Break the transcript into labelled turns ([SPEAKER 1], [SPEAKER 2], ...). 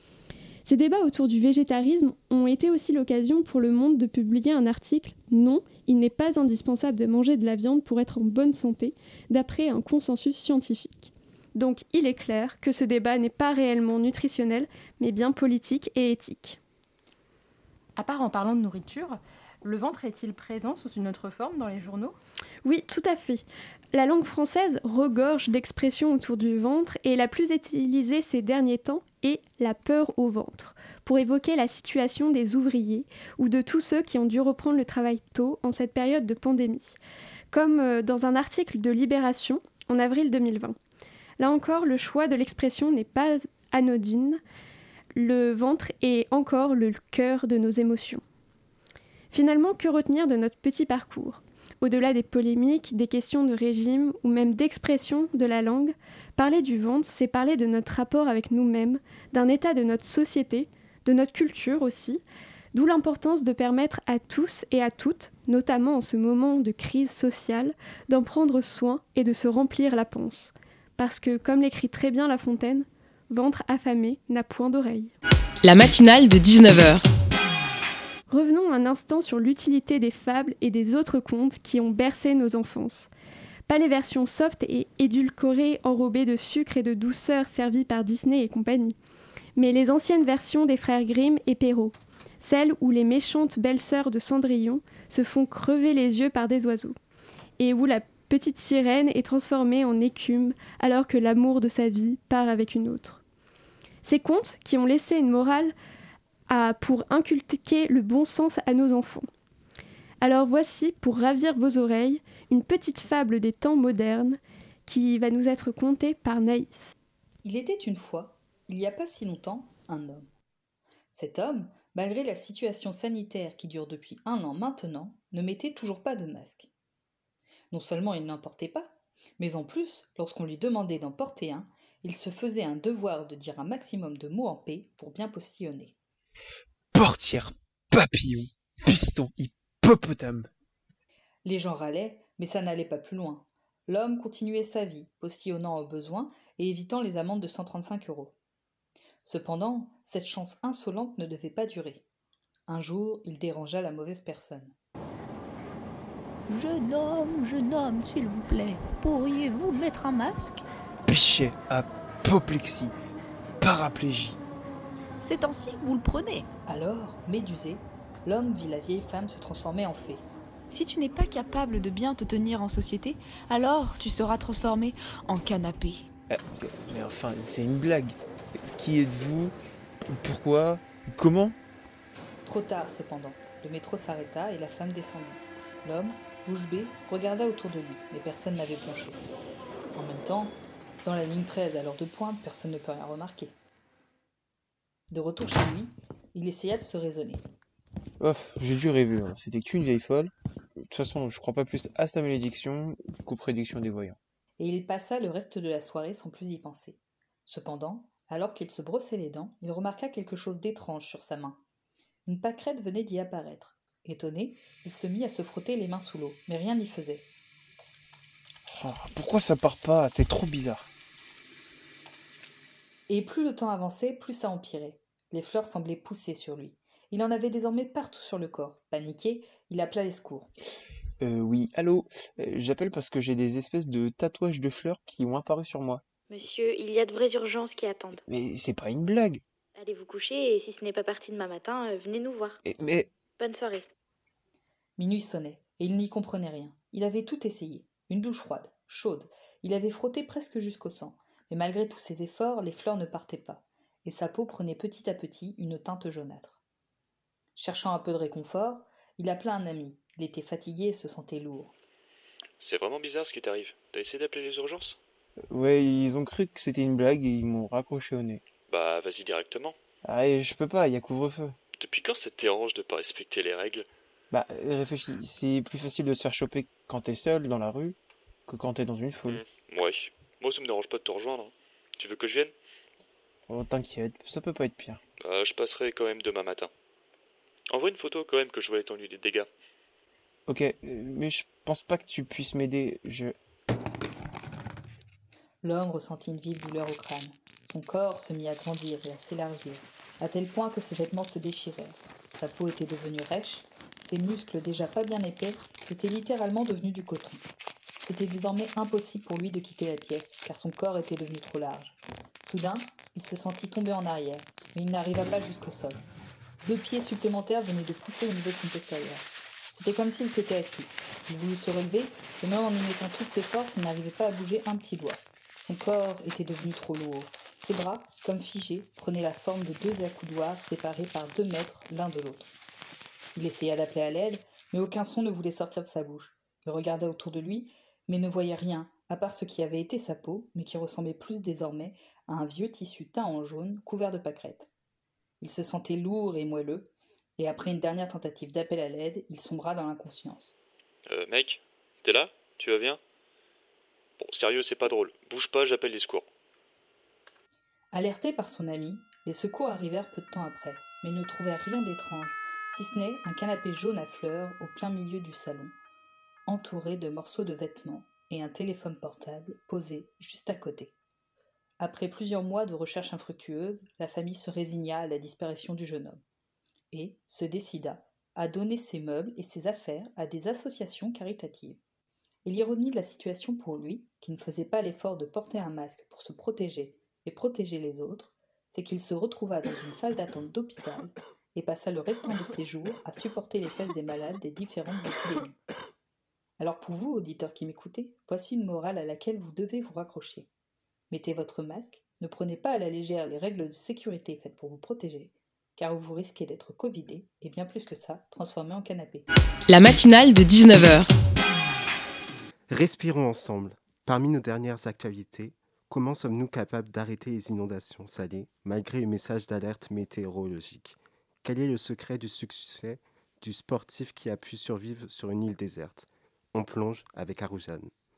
[SPEAKER 1] Ces débats autour du végétarisme ont été aussi l'occasion pour Le Monde de publier un article Non, il n'est pas indispensable de manger de la viande pour être en bonne santé, d'après un consensus scientifique. Donc il est clair que ce débat n'est pas réellement nutritionnel, mais bien politique et éthique.
[SPEAKER 2] À part en parlant de nourriture, le ventre est-il présent sous une autre forme dans les journaux?
[SPEAKER 1] Oui, tout à fait. La langue française regorge d'expressions autour du ventre et la plus utilisée ces derniers temps est la peur au ventre, pour évoquer la situation des ouvriers ou de tous ceux qui ont dû reprendre le travail tôt en cette période de pandémie, comme euh, dans un article de Libération en avril 2020. Là encore, le choix de l'expression n'est pas anodine. Le ventre est encore le cœur de nos émotions. Finalement, que retenir de notre petit parcours? Au-delà des polémiques, des questions de régime ou même d'expression de la langue, parler du ventre, c'est parler de notre rapport avec nous-mêmes, d'un état de notre société, de notre culture aussi, d'où l'importance de permettre à tous et à toutes, notamment en ce moment de crise sociale, d'en prendre soin et de se remplir la panse. Parce que, comme l'écrit très bien La Fontaine, ventre affamé n'a point d'oreille.
[SPEAKER 3] La matinale de 19h.
[SPEAKER 1] Revenons un instant sur l'utilité des fables et des autres contes qui ont bercé nos enfances. Pas les versions soft et édulcorées enrobées de sucre et de douceur servies par Disney et compagnie, mais les anciennes versions des frères Grimm et Perrault. celle où les méchantes belles-sœurs de Cendrillon se font crever les yeux par des oiseaux, et où la petite sirène est transformée en écume alors que l'amour de sa vie part avec une autre. Ces contes qui ont laissé une morale pour inculquer le bon sens à nos enfants. Alors voici, pour ravir vos oreilles, une petite fable des temps modernes qui va nous être contée par Naïs.
[SPEAKER 4] Il était une fois, il n'y a pas si longtemps, un homme. Cet homme, malgré la situation sanitaire qui dure depuis un an maintenant, ne mettait toujours pas de masque. Non seulement il n'en portait pas, mais en plus, lorsqu'on lui demandait d'en porter un, il se faisait un devoir de dire un maximum de mots en paix pour bien postillonner.
[SPEAKER 5] Portière, papillon, piston, hippopotame.
[SPEAKER 4] Les gens râlaient, mais ça n'allait pas plus loin. L'homme continuait sa vie, postillonnant au besoin et évitant les amendes de 135 euros. Cependant, cette chance insolente ne devait pas durer. Un jour, il dérangea la mauvaise personne.
[SPEAKER 6] Jeune homme, jeune homme, s'il vous plaît, pourriez-vous mettre un masque?
[SPEAKER 5] Pichet, apoplexie, paraplégie.
[SPEAKER 6] C'est ainsi que vous le prenez.
[SPEAKER 4] Alors, médusé, l'homme vit la vieille femme se transformer en fée.
[SPEAKER 6] Si tu n'es pas capable de bien te tenir en société, alors tu seras transformé en canapé.
[SPEAKER 5] Euh, mais enfin, c'est une blague. Qui êtes-vous? Pourquoi? Comment?
[SPEAKER 4] Trop tard cependant. Le métro s'arrêta et la femme descendit. L'homme, bouche bée, regarda autour de lui, mais personne n'avait planché. En même temps, dans la ligne 13 à l'heure de pointe, personne ne peut rien remarquer. De retour chez lui, il essaya de se raisonner.
[SPEAKER 5] Oh, j'ai dû rêver, hein. c'était qu'une vieille folle. De toute façon, je crois pas plus à sa malédiction qu'aux prédictions des voyants.
[SPEAKER 4] Et il passa le reste de la soirée sans plus y penser. Cependant, alors qu'il se brossait les dents, il remarqua quelque chose d'étrange sur sa main. Une pâquerette venait d'y apparaître. Étonné, il se mit à se frotter les mains sous l'eau, mais rien n'y faisait.
[SPEAKER 5] Oh, pourquoi ça part pas? C'est trop bizarre.
[SPEAKER 4] Et plus le temps avançait, plus ça empirait. Les fleurs semblaient pousser sur lui. Il en avait désormais partout sur le corps. Paniqué, il appela les secours.
[SPEAKER 5] Euh, oui, allô euh, J'appelle parce que j'ai des espèces de tatouages de fleurs qui ont apparu sur moi.
[SPEAKER 7] Monsieur, il y a de vraies urgences qui attendent.
[SPEAKER 5] Mais c'est pas une blague.
[SPEAKER 7] Allez vous coucher et si ce n'est pas parti demain matin, euh, venez nous voir.
[SPEAKER 5] mais.
[SPEAKER 7] Bonne soirée.
[SPEAKER 4] Minuit sonnait et il n'y comprenait rien. Il avait tout essayé. Une douche froide, chaude. Il avait frotté presque jusqu'au sang. Mais malgré tous ses efforts, les fleurs ne partaient pas. Et sa peau prenait petit à petit une teinte jaunâtre. Cherchant un peu de réconfort, il appela un ami. Il était fatigué et se sentait lourd.
[SPEAKER 8] C'est vraiment bizarre ce qui t'arrive. T'as essayé d'appeler les urgences?
[SPEAKER 5] Ouais, ils ont cru que c'était une blague et ils m'ont raccroché au nez.
[SPEAKER 8] Bah, vas-y directement.
[SPEAKER 5] Ah, et je peux pas, il y a couvre-feu.
[SPEAKER 8] Depuis quand ça te dérange de pas respecter les règles?
[SPEAKER 5] Bah, réfléchis, c'est plus facile de se faire choper quand t'es seul dans la rue que quand t'es dans une foule.
[SPEAKER 8] Mmh, ouais, moi ça me dérange pas de te rejoindre. hein. Tu veux que je vienne?
[SPEAKER 5] Oh, t'inquiète, ça peut pas être pire.
[SPEAKER 8] Bah, Je passerai quand même demain matin. Envoie une photo quand même que je vois l'étendue des dégâts.
[SPEAKER 5] Ok, euh, mais je pense pas que tu puisses m'aider, je...
[SPEAKER 4] L'homme ressentit une vive douleur au crâne. Son corps se mit à grandir et à s'élargir, à tel point que ses vêtements se déchirèrent. Sa peau était devenue rêche, ses muscles déjà pas bien épais étaient littéralement devenus du coton. C'était désormais impossible pour lui de quitter la pièce, car son corps était devenu trop large. Soudain, il se sentit tomber en arrière, mais il n'arriva pas jusqu'au sol. Deux pieds supplémentaires venaient de pousser au niveau de son postérieur. C'était comme s'il s'était assis. Il voulut se relever, et même en y mettant toutes ses forces, il n'arrivait pas à bouger un petit doigt. Son corps était devenu trop lourd. Ses bras, comme figés, prenaient la forme de deux accoudoirs séparés par deux mètres l'un de l'autre. Il essaya d'appeler à l'aide, mais aucun son ne voulait sortir de sa bouche. Il regarda autour de lui, mais ne voyait rien, à part ce qui avait été sa peau, mais qui ressemblait plus désormais à un vieux tissu teint en jaune couvert de pâquerettes. Il se sentait lourd et moelleux, et après une dernière tentative d'appel à l'aide, il sombra dans l'inconscience.
[SPEAKER 8] Euh, mec, t'es là? Tu vas bien? Bon, sérieux, c'est pas drôle. Bouge pas, j'appelle les secours.
[SPEAKER 4] Alerté par son ami, les secours arrivèrent peu de temps après, mais ils ne trouvèrent rien d'étrange, si ce n'est un canapé jaune à fleurs au plein milieu du salon, entouré de morceaux de vêtements et un téléphone portable posé juste à côté. Après plusieurs mois de recherches infructueuses, la famille se résigna à la disparition du jeune homme et se décida à donner ses meubles et ses affaires à des associations caritatives. Et l'ironie de la situation pour lui, qui ne faisait pas l'effort de porter un masque pour se protéger et protéger les autres, c'est qu'il se retrouva dans une salle d'attente d'hôpital et passa le restant de ses jours à supporter les fesses des malades des différentes épidémies. Alors pour vous, auditeurs qui m'écoutez, voici une morale à laquelle vous devez vous raccrocher. Mettez votre masque, ne prenez pas à la légère les règles de sécurité faites pour vous protéger, car vous risquez d'être covidé et bien plus que ça, transformé en canapé.
[SPEAKER 3] La matinale de 19h.
[SPEAKER 9] Respirons ensemble. Parmi nos dernières actualités, comment sommes-nous capables d'arrêter les inondations salées malgré le message d'alerte météorologique? Quel est le secret du succès du sportif qui a pu survivre sur une île déserte? On plonge avec Aroujane.